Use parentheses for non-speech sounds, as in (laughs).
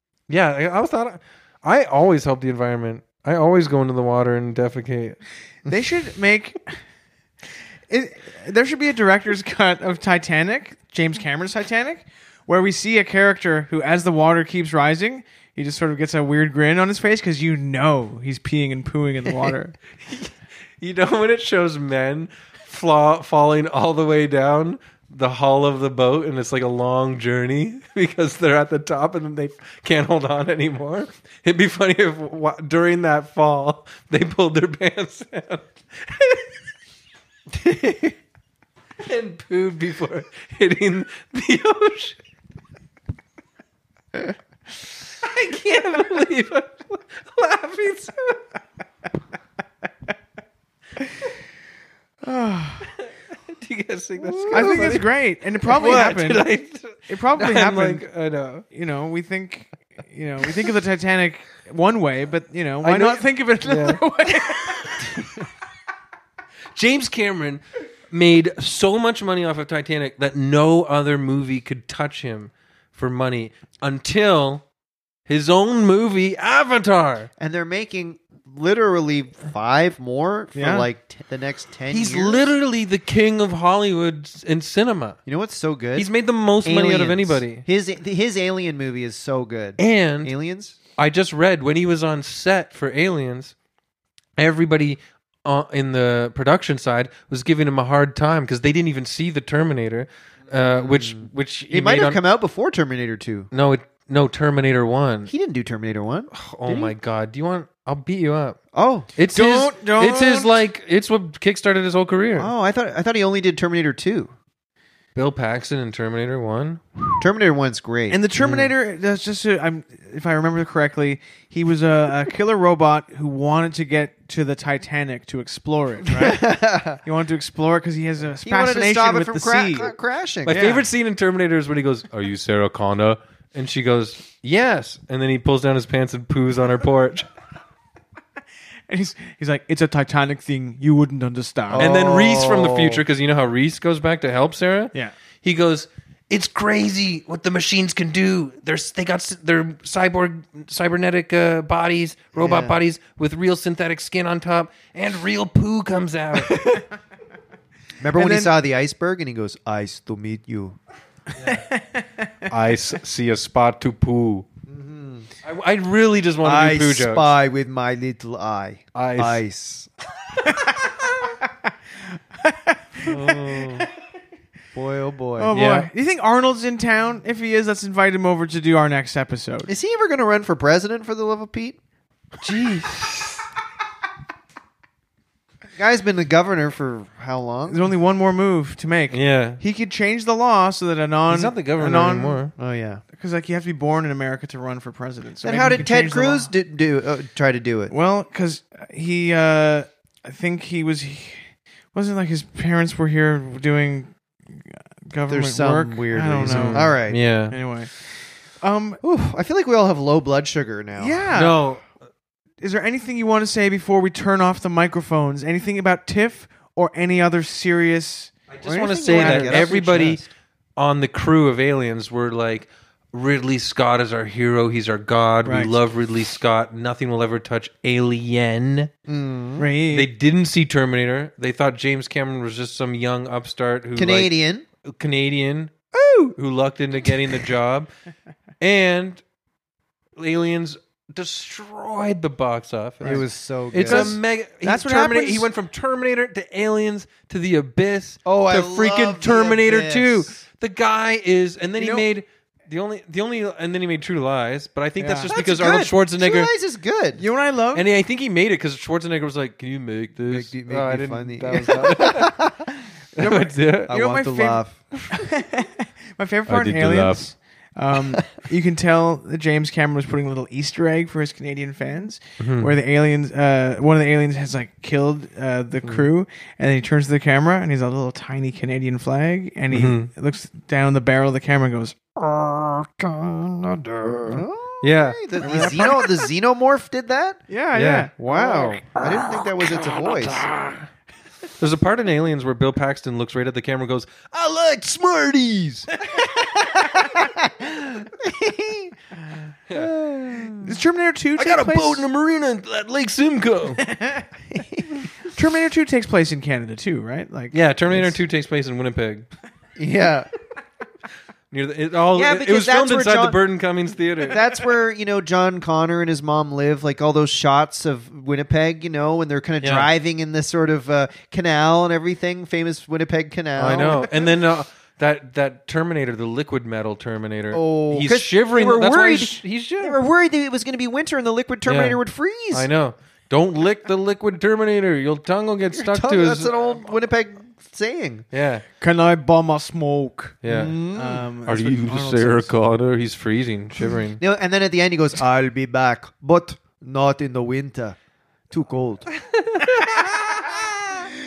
Yeah, I, I thought I always help the environment. I always go into the water and defecate. They should make. It, there should be a director's (laughs) cut of Titanic, James Cameron's Titanic, where we see a character who, as the water keeps rising, he just sort of gets a weird grin on his face because you know he's peeing and pooing in the (laughs) water. You know when it shows men flaw, falling all the way down the hull of the boat and it's like a long journey (laughs) because they're at the top and they can't hold on anymore. It'd be funny if wa- during that fall they pulled their (laughs) pants down and pooed before hitting the ocean. I can't believe I'm laughing so Do you guys think that's good? I think it's great, and it probably (laughs) happened. It probably I'm happened. like, I know. you know, we think, you know, we think of the Titanic one way, but you know, why know- not think of it another way? James Cameron made so much money off of Titanic that no other movie could touch him for money until his own movie Avatar. And they're making literally five more for Yeah. like t- the next ten. He's years. literally the king of Hollywood and cinema. You know what's so good? He's made the most money out of Aliens. anybody. His his Alien movie is so good. And Aliens. I just read when he was on set for Aliens, everybody uh, in the production side was giving him a hard time because they didn't even see the Terminator, uh, which which he It Mm. might made have on- come out before Terminator Two. No, it, no Terminator One. He didn't do Terminator (sighs) One. oh my God! Do you want? I'll beat you up. Oh, It's Don't- his, don't. It's his like. It's what kickstarted his whole career. oh, I thought I thought he only did Terminator Two. Bill Paxton and Terminator One. Terminator One's (laughs) great. And the Terminator, that's just i I'm, if I remember correctly, he was a, a killer robot who wanted to get to the Titanic to explore it. (laughs) Right? he wanted to explore it because he has a (laughs) he wanted to fascination stop it with from the cra- sea. cra- crashing. My favorite scene in Terminator is when he goes, "Are you Sarah Connor?" And she goes, "Yes." And then he pulls down his pants and poos on her porch. And he's, he's like, it's a Titanic thing you wouldn't understand. And then Reese from the Oh. future, because you know how Reese goes back to help Sarah. Yeah. he goes. It's crazy what the machines can do. They're, s- they got s- their cyborg, cybernetic uh, bodies, robot Yeah. bodies with real synthetic skin on top, and real poo comes out. Remember when he then- saw the iceberg and he goes, "Ice to meet you." I see a spot to poo. I, I really just want to I do poo jokes. spy with my little eye. (laughs) Ice. Ice. Oh. Boy, oh boy. Oh boy, Yeah. do you think Arnold's in town? If he is, let's invite him over to do our next episode. Is he ever going to run for president for the love of Pete? Jeez. (laughs) Guy's been the governor for how long? There's only one more move to make. Yeah. He could change the law so that a non He's not the governor anymore. Oh yeah. because like you have to be born in America to run for president. So Then maybe how he did could Ted change the Cruz law. do, do uh, try to do it? Well, because he, uh, I think he was, he, wasn't it like his parents were here doing government There's some work. weird I don't reason. know. All right. Yeah. Anyway, um, Oof, I feel like we all have low blood sugar now. yeah. No. Is there anything you want to say before we turn off the microphones? Anything about TIFF or any other serious? I just want to anything you say wanna that get off your everybody chest? on the crew of Aliens were like, Ridley Scott is our hero. He's our god. Right. We love Ridley Scott. Nothing will ever touch Alien. Right. They didn't see Terminator. They thought James Cameron was just some young upstart who like, Canadian. Canadian who lucked into getting the (laughs) job. and Aliens destroyed the box office. It was so good. It's a mega. that's he, what Terminator, happens. he went from Terminator to Aliens to the Abyss Oh, to I freaking love The Terminator Abyss. Two. The guy is, and then You he know- made the only, the only, and then he made True Lies. But I think that's Yeah. just That's because good. Arnold Schwarzenegger. True Lies is good. You know what I love? and I think he made it because Schwarzenegger was like, "Can you make this?" Make- make Oh, I me didn't- funny. (laughs) That was that was it. I You know want my to favorite- laugh. (laughs) My favorite part in Aliens. (laughs) Um, you can tell that James Cameron was putting a little Easter egg for his Canadian fans, Mm-hmm. where the aliens, uh, one of the aliens has like killed uh, the Mm-hmm. crew, and then he turns to the camera and he's a little tiny Canadian flag, and he Mm-hmm. looks down the barrel of the camera and goes, "Arr, Canada." Yeah. Okay, The, the, xeno, the xenomorph did that? Yeah, yeah, Yeah. Wow. I didn't think that was (laughs) its voice. There's a part in Aliens where Bill Paxton looks right at the camera and goes, I (laughs) like Smarties. Is Terminator Two? I got a boat in a marina at (laughs) Lake Simcoe. Terminator Two takes place in Canada too, right? Like, yeah, Terminator 2 takes place in Winnipeg. Yeah. Near the, it, all, Yeah, it, it because was filmed that's where inside John- the Burton Cummings Theater. That's where, you know, John Connor and his mom live, like all those shots of Winnipeg, you know, when they're kind of Yeah. driving in this sort of uh, canal and everything, famous Winnipeg Canal. (laughs) (laughs) I know. And then uh, that, that Terminator, the liquid metal Terminator, Oh, he's 'cause shivering. They were That's why worried. he's, sh- he's They shivering. were worried that it was going to be winter and the liquid Terminator Yeah. would freeze. I know. Don't lick the liquid Terminator. Your tongue will get stuck to Tell- his. that's an old Winnipeg saying. yeah. can I bomb a smoke? Yeah. Um, Are that's what you Arnold Sarah says. Connor? He's (laughs) freezing, (laughs) shivering. You know, and then at the end, he goes, "I'll be back, but not in the winter. Too cold."